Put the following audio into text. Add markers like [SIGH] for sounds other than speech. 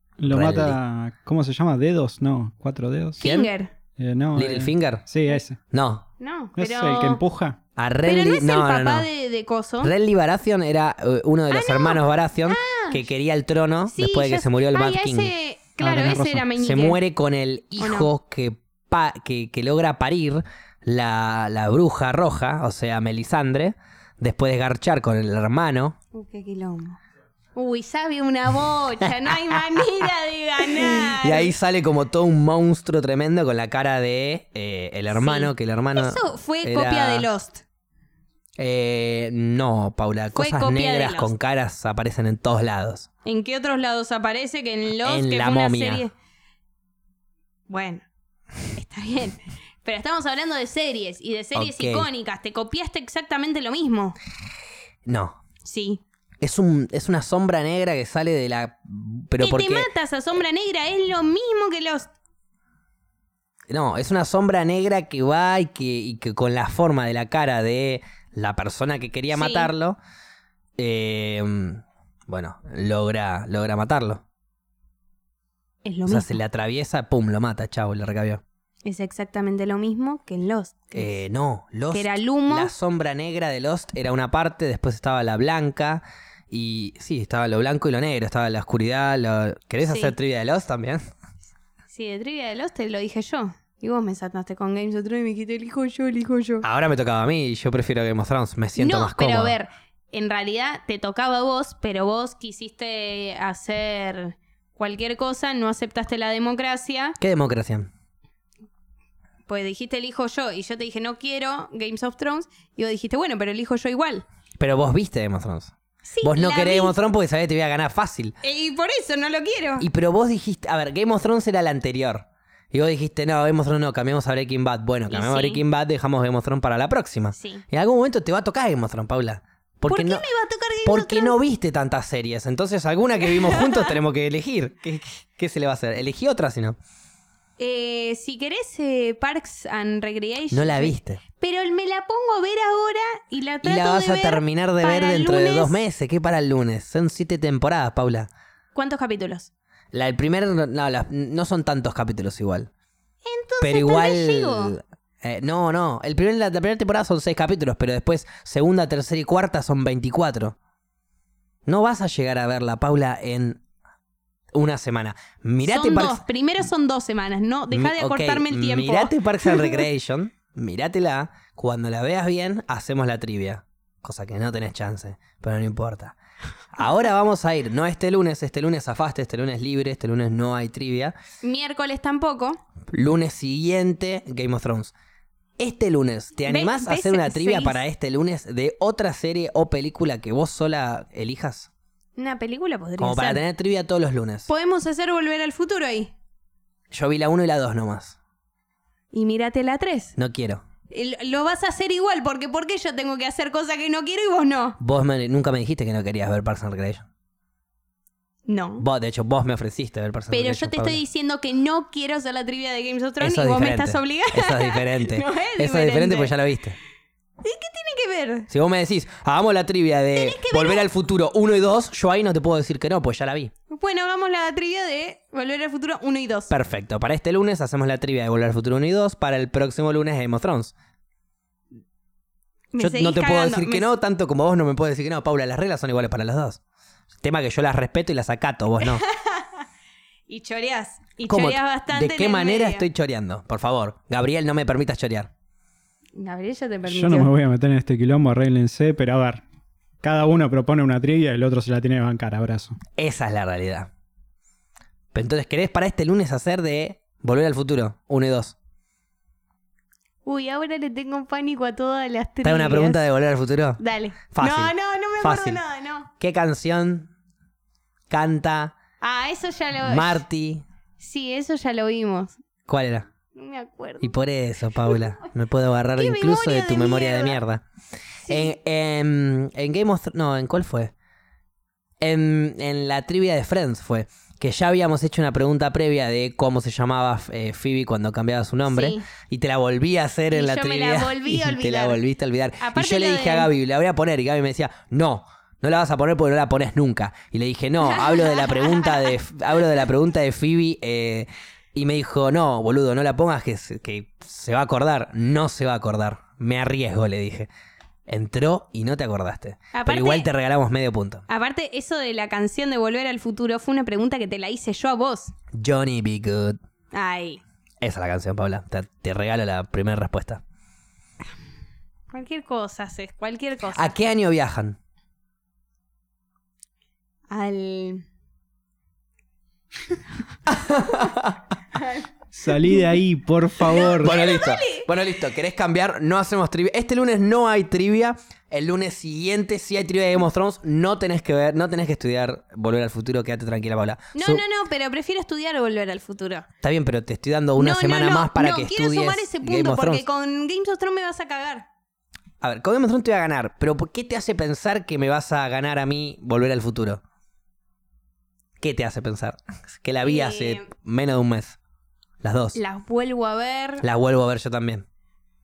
Lo Rally. mata. ¿Cómo se llama? ¿Dedos? No, cuatro dedos. ¿Quién? Finger. Eh, no, eh, ¿Littlefinger? Sí, ese. No. No, ¿Es pero. el que empuja? A Pero Renly. no es no, el papá no. De, de Coso. Renly Baratheon era eh, uno de los hermanos Baratheon que quería el trono Ah. Sí, después de ya que se sé. murió el Ay, Mad a King. Ah, ese- Claro, tenés ese razón. era Meñique. Se muere con el ¿O no? hijo que, pa- que, que logra parir la, la bruja roja, o sea, Melisandre, después de garchar con el hermano. Uy, Uh, qué quilombo. Uy, sabe una bocha. No hay manera de ganar. Y ahí sale como todo un monstruo tremendo con la cara de eh, el hermano, Sí. que el hermano... Eso fue era- copia de Lost. Eh, no, Paula, Fue cosas copia de negras Lost. con caras aparecen en todos lados. ¿En qué otros lados aparece que en Lost? En que La fue una Momia. serie- Bueno, está bien. Pero estamos hablando de series y de series Ok. icónicas. Te copiaste exactamente lo mismo. No, Sí. es, un, es una sombra negra que sale de la... Pero ¿Qué porque... te matas a Sombra Negra? Es lo mismo que Lost. No, es una sombra negra que va y que, y que con la forma de la cara de la persona que quería Sí. matarlo, eh, bueno, logra, logra matarlo. Es lo o sea, mismo. se le atraviesa, pum, lo mata, chavo, le recabió. Es exactamente lo mismo que en Lost. que Eh, es- no, Lost, que era el humo. la sombra negra de Lost era una parte, después estaba la blanca y sí, estaba lo blanco y lo negro, estaba la oscuridad. lo- ¿Querés Sí. hacer trivia de Lost también? Sí, de trivia de Lost te lo dije yo. Y vos me sataste con Games of Thrones y me dijiste, elijo yo, elijo yo. Ahora me tocaba a mí y yo prefiero Game of Thrones, Ah, me siento no, más pero cómodo. a ver, en realidad te tocaba a vos, pero vos quisiste hacer cualquier cosa, no aceptaste la democracia, ¿Qué democracia? pues dijiste elijo yo, y yo te dije no quiero Games of Thrones, y vos dijiste, bueno, pero elijo yo igual. Pero vos viste Game of Thrones. Sí, vos no la querés vi. Game of Thrones porque sabés que te voy a ganar fácil. Y por eso no lo quiero. Y pero vos dijiste, a ver, Game of Thrones era la anterior. Y vos dijiste, no, Game of Thrones no, cambiamos a Breaking Bad. Bueno, Y cambiamos a sí. Breaking Bad, dejamos Game of Thrones para la próxima. Sí. En algún momento te va a tocar Game of Thrones, Paula. ¿Por Porque qué no, me iba a tocar Game of porque Thrones? no viste tantas series. Entonces, alguna que vimos [LAUGHS] juntos tenemos que elegir. ¿Qué, qué se le va a hacer? Elegí otra si no. Eh, si querés eh, Parks and Recreation. No la viste. Pero me la pongo a ver ahora y la Y trato la vas de a ver terminar de ver para el dentro de lunes. dos meses. ¿Qué para el lunes? Son siete temporadas, Paula. ¿Cuántos capítulos? La, el primer, no, la- no son tantos capítulos igual. Entonces pero tal vez llego. igual. eh, no, no. El primer, la, la primera temporada son seis capítulos, pero después, segunda, tercera y cuarta son 24. No vas a llegar a verla, Paula, en una semana. Mirate son Parks- dos. Primero son dos semanas. No, deja de Mi- Mm, ok, acortarme el tiempo. Mirate Parks [LAUGHS] and Recreation, mirátela. Cuando la veas bien, hacemos la trivia. Cosa que no tenés chance, pero no importa. Ahora vamos a ir, no este lunes, este lunes afaste, este lunes libre, este lunes no hay trivia. Miércoles tampoco. Lunes siguiente, Game of Thrones. Este lunes, ¿te Ve- animás a ves, hacer una trivia seguís. para este lunes de otra serie o película que vos sola elijas? Una película podría Como para ser. tener trivia todos los lunes. Podemos hacer Volver al Futuro ahí. Yo vi la 1 y la 2 nomás. Y mírate la 3. No quiero. Lo vas a hacer igual, porque ¿por qué yo tengo que hacer cosas que no quiero y vos no? Vos me- nunca me dijiste que no querías ver Parks and Recreation. No. Vos, de hecho, vos me ofreciste ver Parks and Pero yo Recreation, te Paula. estoy diciendo que no quiero hacer la trivia de Games of Thrones Eso y es vos me diferente. estás obligando. [LAUGHS] Eso es diferente. No es Eso es diferente diferente. porque ya lo viste. Tiene que ver. Si vos me decís, hagamos la trivia de Volver al Futuro 1 y 2, yo ahí no te puedo decir que no, pues ya la vi. Bueno, hagamos la trivia de Volver al Futuro 1 y 2. Perfecto. Para este lunes hacemos la trivia de Volver al Futuro 1 y 2. Para el próximo lunes Game of Thrones. Me yo seguís no te puedo cagando, decir me- que no, tanto como vos no me puedes decir que no. Paula, las reglas son iguales para las dos. Tema que yo las respeto y las acato, vos no. Y choreás. [LAUGHS] Y ¿Cómo? choreás bastante. ¿De en qué el manera medio. estoy choreando? Por favor, Gabriel, no me permitas chorear. Gabriel ya te permitió. Yo no me voy a meter en este quilombo, arréglense, pero a ver. Cada uno propone una trivia y el otro se la tiene que bancar, abrazo. Esa es la realidad. Pero entonces, ¿querés para este lunes hacer de Volver al Futuro 1 y 2? Uy, ahora le tengo un pánico a todas las ¿Te hago trivias. una pregunta de Volver al Futuro? Dale. Fácil. No, no, no me acuerdo Fácil. nada, no. ¿Qué canción canta Ah, eso ya lo... Marty? Sí, eso ya lo vimos. ¿Cuál era? No me acuerdo. Y por eso, Paula, me puedo agarrar [LAUGHS] Qué incluso de memoria tu de memoria de mierda. Sí. En, en- en Game of Thrones, no, ¿en cuál fue? En, en la trivia de Friends fue, que ya habíamos hecho una pregunta previa de cómo se llamaba eh, Phoebe cuando cambiaba su nombre. Sí. Y te la volví a hacer Y en la yo me trivia. la volví [LAUGHS] a y Te la olvidar. volviste a olvidar. Aparte y yo le lo dije de- a Gaby, la voy a poner. Y Gaby me decía, no, no la vas a poner porque no la pones nunca. Y le dije, no, hablo de la pregunta [LAUGHS] de, hablo de, la pregunta de Phoebe. eh, y me dijo, no, boludo, no la pongas que se, que se va a acordar. No se va a acordar. Me arriesgo, le dije. Entró y no te acordaste. Pero Aparte- igual te regalamos medio punto. Aparte, eso de la canción de Volver al Futuro fue una pregunta que te la hice yo a vos. Johnny Be Good. Ay, Esa es la canción, Paula. Te, te regalo la primera respuesta. cualquier cosa haces, cualquier cosa. ¿A qué año viajan? Al... Salí de ahí, [LAUGHS] por favor. Bueno, listo. Bueno, listo. ¿Querés cambiar? No hacemos trivia. Este lunes no hay trivia. El lunes siguiente sí hay trivia de Game of Thrones. No tenés que ver, no tenés que estudiar Volver al Futuro. Quédate tranquila, Paula. No, Su- no, no, pero prefiero estudiar o Volver al Futuro. Está bien, pero te estoy dando una No, no, semana no, más para no, que quiero estudies sumar ese punto Game of porque Thrones. con Games of Thrones me vas a cagar. A ver, con Game of Thrones te voy a ganar. Pero ¿por qué te hace pensar que me vas a ganar a mí Volver al Futuro? ¿Qué te hace pensar? Que la vi Eh, hace menos de un mes. Las dos. Las Las vuelvo a ver. vuelvo a ver yo también.